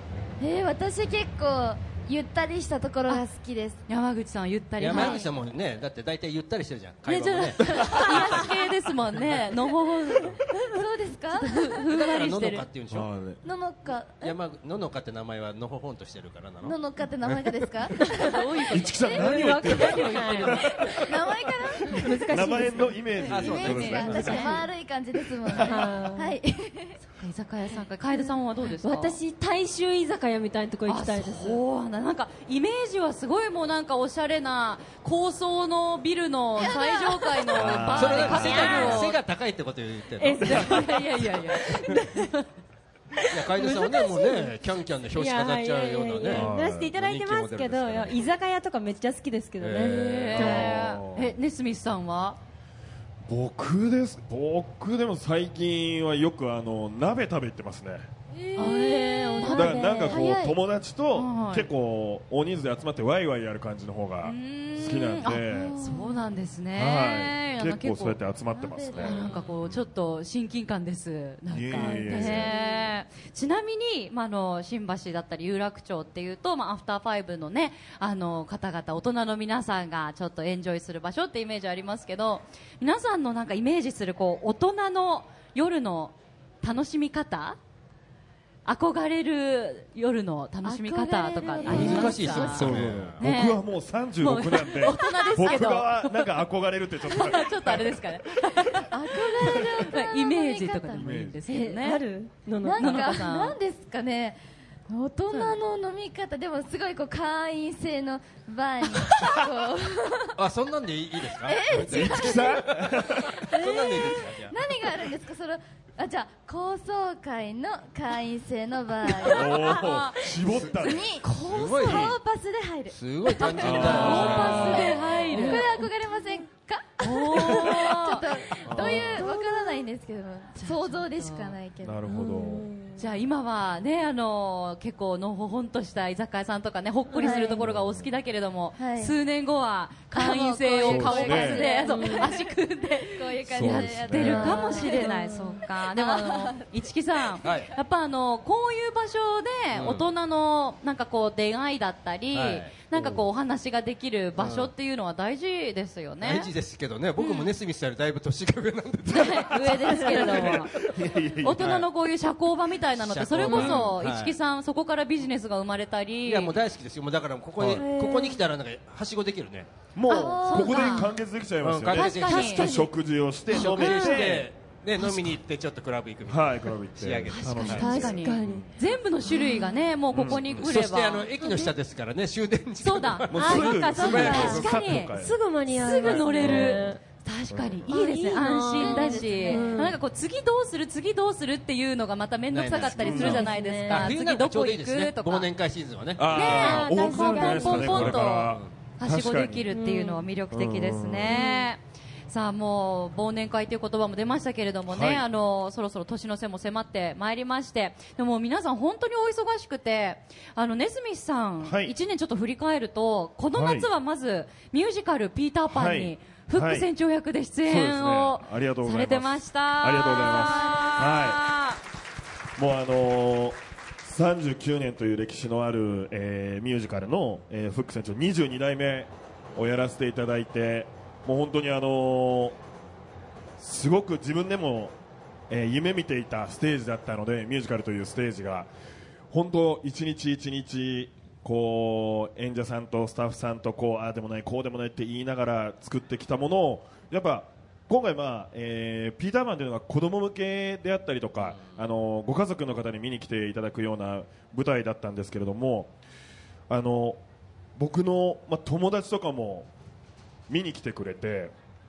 えー、私結構ゆったりしたところが好きです。山口さんはゆったり山は口いさんもねだって大体ゆったりしてるじゃんね会ち話ょもねっと癒し系ですもんねのほほんそうですか？ふんわりしのての るかっていうんでしょののか山口ののかって名前はのほほんとしてるからなのののかって名前がですか？一木さん何を言ってる名前か名前のイメーあな？ジそイうメねージが確かに丸い感じですもんね。ははいい。居酒屋さんか楓さんはどうですか私大衆居酒屋みたいなとこ行きたいですあそうなんだなんかイメージはすごいもうなんかおしゃれな高層のビルの最上階のバそれーではカ背クテルがを背が高いってこと言ってるのえいいやいやいやや楓さんはねもうねキャンキャンで表紙飾っちゃうようないやいやいねや出していただいてますけどいや居酒屋とかめっちゃ好きですけどね、へ えネスミスさんは僕です僕でも最近はよくあの鍋食べ行ってますねえーだからなんかこ早いう友達とはい結構大人数で集まってワイワイやる感じの方が好きなんでそうなんですねはいなんか結構そうやって集まってますあなんねかこうちょっと親近感です、なんかいえいえいえねちなみに、まあ、あの新橋だったり有楽町っていうと、まあ、アフターファイブの,、ね、あの方々、大人の皆さんがちょっとエンジョイする場所ってイメージありますけど皆さんのなんかイメージするこう大人の夜の楽しみ方憧れる夜の楽しみ方とかありますか難しいですよね。そういうのね僕はもう36なんでもう大人ですけ僕どがなんか憧れるってちょっと ちょっとあれですかね憧れるイメージとかでもいいんですけどねあるののなん野中か、さんなんですかね。大人の飲み方、でもすごいこう会員制のバーに、こあ、そんなんでいいですか？五木さんそんなんでいいですかじゃう何があるんですか、その、あ、じゃあ、高層階の会員制のバーおー絞ったねに、あ。すごい。ローパスで入る。すごい単純パだスで入これる憧れませんかお ちょーっと、どういう、わからないんですけども、想像でしかないけど。なるほどじゃあ今はねあの結構のほほんとした居酒屋さんとかねほっこりするところがお好きだけれども、はい数年後は会員制を顔パスそうですでねそう足組んでこういう感そじでうやっでてすね出るかもしれない、そうか、でも、あ の、一木さん、はいやっぱ、あの、こういう場所で、うん大人の、なんか、こう、出会いだったりはい。なんか、こう、お話ができる場所っていうのは大事ですよね大。事ですけどね。僕もネスミスよりだいぶ年が上なんで。上ですけれ ども、大人のこういう社交場みたいなのって、社そ交れ場こそ、はい一木さん、そこからビジネスが生まれたり。いやもう大好きですよ。もうだからここにここに来たらなんかはしごできるね。もうあここで完結できちゃいますようん完ね確かに。で食事をして飲食め事しててね飲みに行ってちょっとクラブ行くみたいはいクラブ行って仕上げです楽しみ確かに。全部の種類がね、もうここに来れな。ば。そしてあの駅の下ですからね終電時間そうだ。あもうー、すぐそうか、そう素早かく確さっとかに。帰るすぐ間に合うすぐ乗れるね。確かにいいですねあいいな安心だし、うんなんかこう次どうする次どうするっていうのがまた面倒くさかったりするじゃないですか、あ冬な次んかどちょうこどいい行ですねく。と忘か年会シーズンはね。ああねえ大きなですかねポンポンポンポンこれからはしごできるるっていうのは魅力的ですね。さあもう忘年会という言葉も出ましたけれどもね、はいあのそろそろ年の瀬も迫ってまいりましてでも皆さん本当にお忙しくてあのネズミスさん、はい1年ちょっと振り返るとこの夏はまずミュージカル「ピーターパン」はにいフック船長役で出演そうをですねありがとうござさいますれてました。ありがとうございまもうあのー39年という歴史のある、えーミュージカルの、えーフック船長22代目をやらせていただいてもう本当にあのーすごく自分でも、えー夢見ていたステージだったのでミュージカルというステージが本当一日一日こう演者さんとスタッフさんとこうああでもないこうでもないって言いながら作ってきたものをやっぱ今回、まあえーピーターマンというのは子供向けであったりとか、あのご家族の方に見に来ていただくような舞台だったんですけれどもあの僕の、まあ、友達とかも見に来てくれて